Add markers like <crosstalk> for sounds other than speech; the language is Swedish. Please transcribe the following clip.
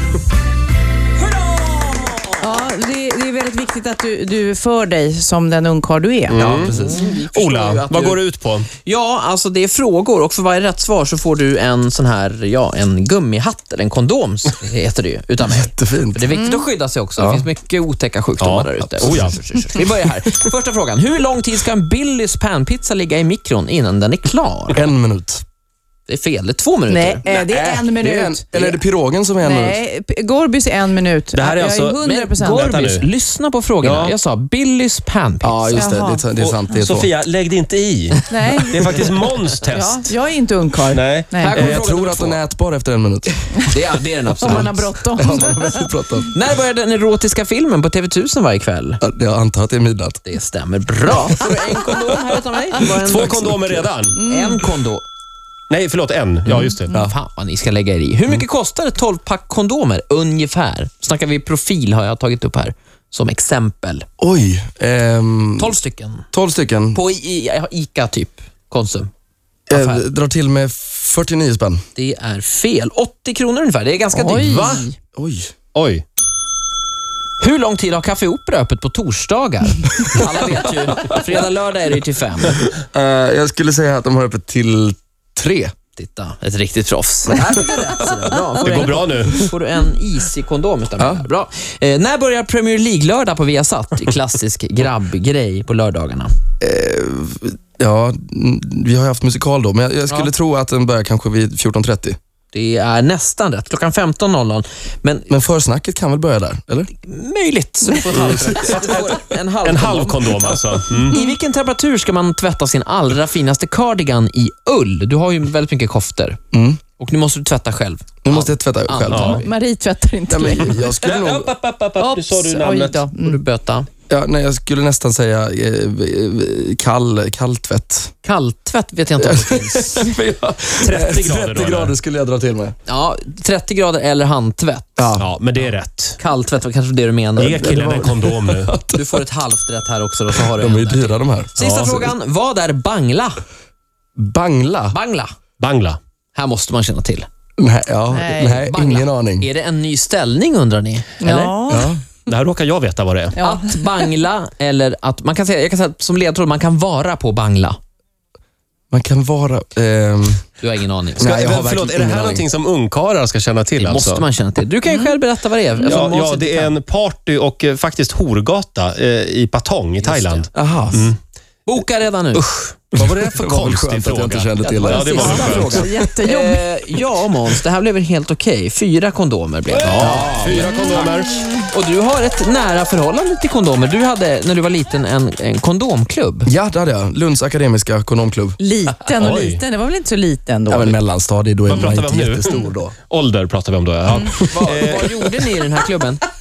Ja, det, det är väldigt viktigt att du, du för dig som den ungkarl du är. Mm, Ja, precis. Förstår ju Ola, att vad du- går det ut på? Ja, alltså det är frågor och för varje rätt svar så får du en sån här, ja, en gummihatt eller en kondom så heter det ju, utan mig. Jättefint. För det är viktigt att skydda sig också. Det finns mycket otäcka sjukdomar Ja, där ute. Mm. absolut. Oh, Vi börjar här. Första frågan. Hur lång tid ska en Billys panpizza ligga i mikron innan den är klar? En minut. Äh, Det är fel. Det är två minuter. Nej, eh, det är en minut. Det är en, eller är det pirogen som är en minut? Nej, P- Gorbys är en minut. Det här är jag alltså- är 100 Men procent. Vänta Gorbis, nu. lyssna på frågorna. Ja. Jag sa Billys panpizza. Ja, just det. Det, Jaha. är- det är sant. Det är två. Sofia, lägg dig inte i. Nej, Det är faktiskt Måns test. ja, jag är inte ungkarl. Nej. Här Nej. Eh, kommer Jag fråga tror nummer att två. den är ätbar efter <laughs> en minut. Det är, det är den Om absolut. man har bråttom. Ja, det är väldigt bråttom. När börjar den erotiska filmen på TV1000 varje kväll? Ja, Jag antar att det är midnatt. Det stämmer bra. Får du en kondom här utav mig? Det var en- Två kondomer redan. En kondom. Nej, förlåt, en. Ja, just det. Fan vad ni ska lägga er i. Hur mycket kostar ett 12-pack kondomer ungefär? Snackar vi profil har jag tagit upp här som exempel. Oj. Ehm, 12 stycken. 12 stycken. På I- I- Ica typ, Konsum. Eh, drar till med 49 spänn. Det är fel. 80 kronor ungefär. Det är ganska Oj. dyrt. Va? Oj. Oj. Hur lång tid har Café Opera öppet på <laughs> torsdagar? Alla vet ju. Fredag, lördag är det ju till fem. Eh, jag skulle säga att de har öppet till tre. Titta, ett riktigt proffs. Här fick jag rätt, så det är bra. Får Det du går en- bra nu. får du en isig kondom utav mig. Bra. Eh, när börjar Premier League-lördag på Viasat? Klassisk grabbgrej på lördagarna. Ja, mm, vi har ju haft musikal då, men jag, jag skulle tro att den börjar kanske vid 14.30. Det är nästan rätt. Klockan 15.00. Men Men försnacket kan väl börja där, eller? möjligt. Så du får ett halvt rätt. Du får en halv En kondom. halv kondom alltså. Mm. I vilken temperatur ska man tvätta sin allra finaste cardigan i ull? Du har ju väldigt mycket koftor. Och nu måste du tvätta själv. Nu måste jag tvätta själv. Antar Ja. vi. Marie tvättar inte. men jag, skulle nog, Upp, upp, upp, upp, upp. Nu sa Ops, du oj namnet. då. Mm. Får du böta. ja, nej, jag skulle nästan säga eh, eh, kall, kall tvätt. Kalltvätt vet jag inte om det finns. 30 grader då, 30 eller? Eh, grader skulle jag dra till med. Ja, 30 grader eller handtvätt. Ja, men det är rätt. Kalltvätt var kanske det du menade. Ge killen en kondom nu. Du får ett halvt rätt här också. Då, så har du De är ju en där. dyra de här. Sista Ja. frågan. Vad är bangla? Bangla? Bangla. Bangla. Här måste man känna till. Nej, ja, Nej, nej, Bangla. ingen aning. Är det en ny ställning undrar ni? Eller? Ja. Ja. Det här råkar jag veta vad det är. Ja. Att bangla eller att... Man kan säga, jag kan säga som ledtråd, man kan vara på bangla. Man kan vara... <laughs> ehm, Du har ingen aning. Ska- Nej, jag har förlåt, är verkligen det ingen här aning. någonting som ungkarlar ska känna till alltså? Måste man känna till. Du kan ju själv berätta vad det är. eftersom Ja, Måns ja, inte det kan. är en party och eh, faktiskt horgata eh, i Patong i Thailand. Aha. Mm. Boka redan nu. Vad var det för Det var väl konstig skönt att fråga? jag inte kände till det. Ja, det var väl Sista skönt. frågan. Jättejobbigt. Eh, ja, Måns, det här blev väl helt okej. Fyra kondomer blev det. Ja, fyra kondomer. Och du har ett nära förhållande till kondomer. Du hade, när du var liten, en, en kondomklubb. Ja, det hade jag. Lunds akademiska ekonomklubb. Liten och Oj. liten, det var väl inte så liten då? Ja, men mellanstadie, då är Vad man pratar vi inte om nu? jättestor då. Ålder pratar vi om då. Ja. Vad, vad gjorde ni i den här klubben?